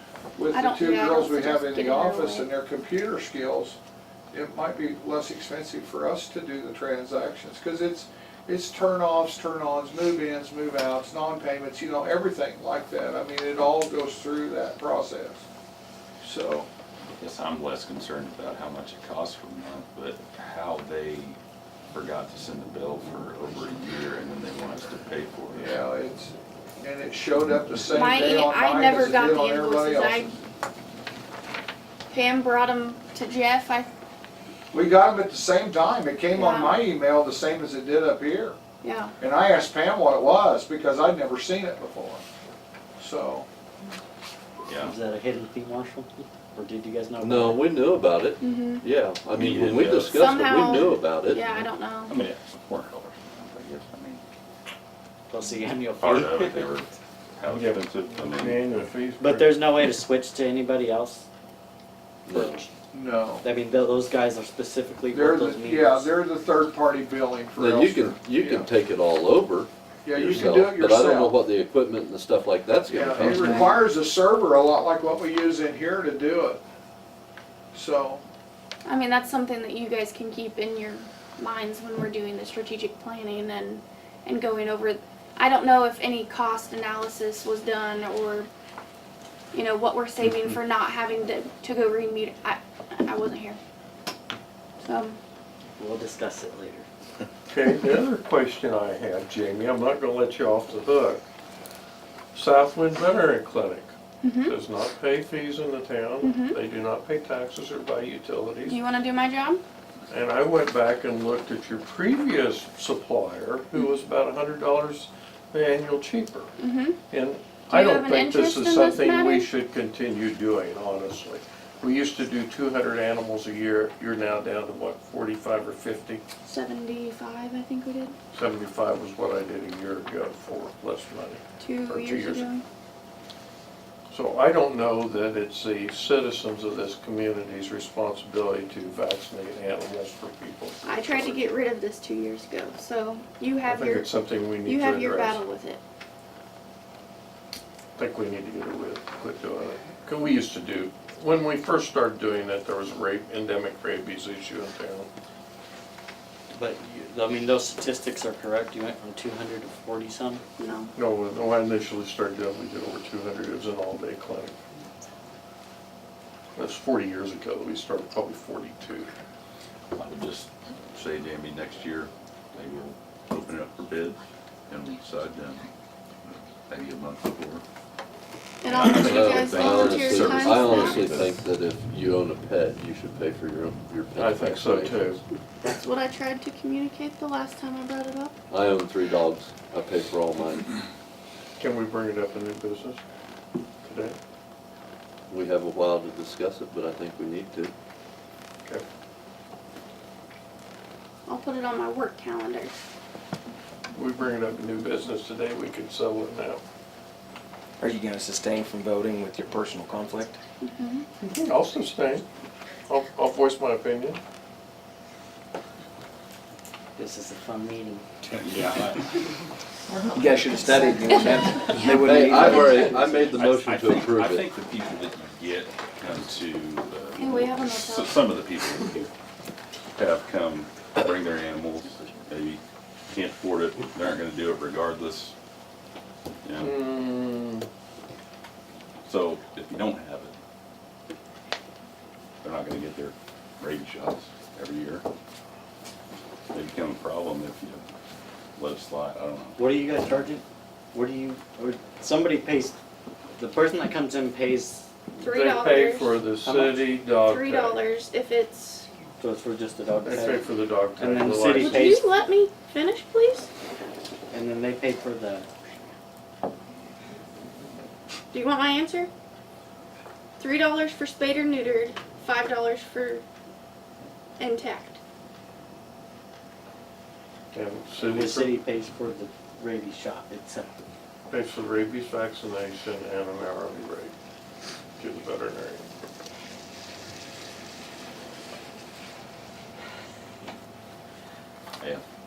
with I the don't- two yeah, I girls don't we have in suggest the giving it office away. and their computer skills, it might be less expensive for us to do the transactions, cause it's, it's turn-offs, turn-ons, move-ins, move-outs, non-payments, you know, everything like that. I mean, it all goes through that process. So, Yes, I'm less concerned about how much it costs for a month, but how they forgot to send the bill for over a year and then they want us to pay for it. yeah, it's, and it showed up the same My day in- on I mine never as it got did the on everybody invoices. I- else's. Pam brought them to Jeff, I, We got them at the same time. It came on Yeah. my email the same as it did up here. yeah, And I asked Pam what it was because I'd never seen it before. So, Yeah, Is that a hidden fee, Marshall? Or did you guys know? about No, it? we knew about it, mhm, yeah, I mean, when we Yeah. discussed it, Somehow- we knew about it. yeah, I don't I know. mean, it's four dollars a month, I guess, I mean, Plus the annual part of it, they fee. were, how expensive, I mean, Annual fees. But there's no way to switch to anybody else? No. no. I mean, tho- those guys are specifically They're the, for those yeah, meetings. they're the third party billing for Then you can, Elster. you Yeah. can take it all over Yeah, you can yourself, do it but I don't know yourself. what the equipment and the stuff like that's Yeah, gonna it cost. requires a server a lot like what we use in here to do it. So, I mean, that's something that you guys can keep in your minds when we're doing the strategic planning and, and going over. I don't know if any cost analysis was done or, you know, what we're saving for not having to, to go re-meet, I, I wasn't here. So, We'll discuss it later. Okay, the other question I have, Jamie, I'm not gonna let you off the hook. Southwind Veteran Clinic mhm. does not pay fees in the town. Mhm. They do not pay taxes or buy do utilities. you wanna do my job? And I went back and looked at your previous supplier, who was about a hundred dollars annual cheaper. Mm-hmm. And I you have don't an think this interest is in this something matter? we should continue doing, honestly. We used to do two hundred animals a year. You're now down to what, forty-five or fifty? Seventy-five, I think we did, 75 was what I did a year ago for less money. Or two two years years ago. So I don't know that it's the citizens of this community's responsibility to vaccinate animals for people. I tried to get rid of this two years ago, so you I have think your, it's something we need you to have your address. battle with it. I think we need to get away, quit doing it. 'Cause we used to do, when we first started doing it, there was a rape, endemic rabies issue in town. But, you- I mean, those statistics are correct. You went from two hundred to forty some? No, No, when I initially started doing, it, we did over 200, it was an all-day clinic. That's 40 years ago, we started probably 42. I would just say, Jamie, next year, they will open it up for bids and we decide then, maybe a month before. and I'll let you I guys honestly- volunteer service time. Uh, I for honestly that. think that if you own a pet, you should pay for your, own your pet. I think so too. That's what I tried to communicate the last time I brought it up. I own three dogs, I pay for all mine, Can we bring it up in new business today? we have a while to discuss it, but I think we need to. Okay. I'll put it on my work calendar. We bring it up in new business today, we could settle it now. Are you gonna sustain from voting with your personal conflict? Mm-hmm. Hmm, I'll sustain. I'll, I'll voice my opinion. This is a fun meeting. You guys should've studied, you wouldn't have, they wouldn't Hey, need I've it. already, I made the I- I motion to think- approve I it. think the people that you get come to. uh, Hey, we have enough s- help. Some of the people that you have come, bring their animals, maybe can't afford it, they aren't gonna do it regardless. You know, Hmm, so if you don't have it, they're not gonna get their rabies shots every year. They become a problem if you let it slide, I don't know. What are you guys charging? What do you, or, somebody pays, the person that comes in pays, Three They pay dollars, for the How much? city dog three tag. dollars if it's, so it's for just the dog They pay tag? for the dog tag. And then the license. He would pays- you let me finish, please? And then they pay for the, Do you want my answer? Three dollars for spayed or neutered, five dollars for intact. And the the city city pays for the rabies shot itself. pays for rabies vaccination and an hourly rate to the veterinarian. Yeah.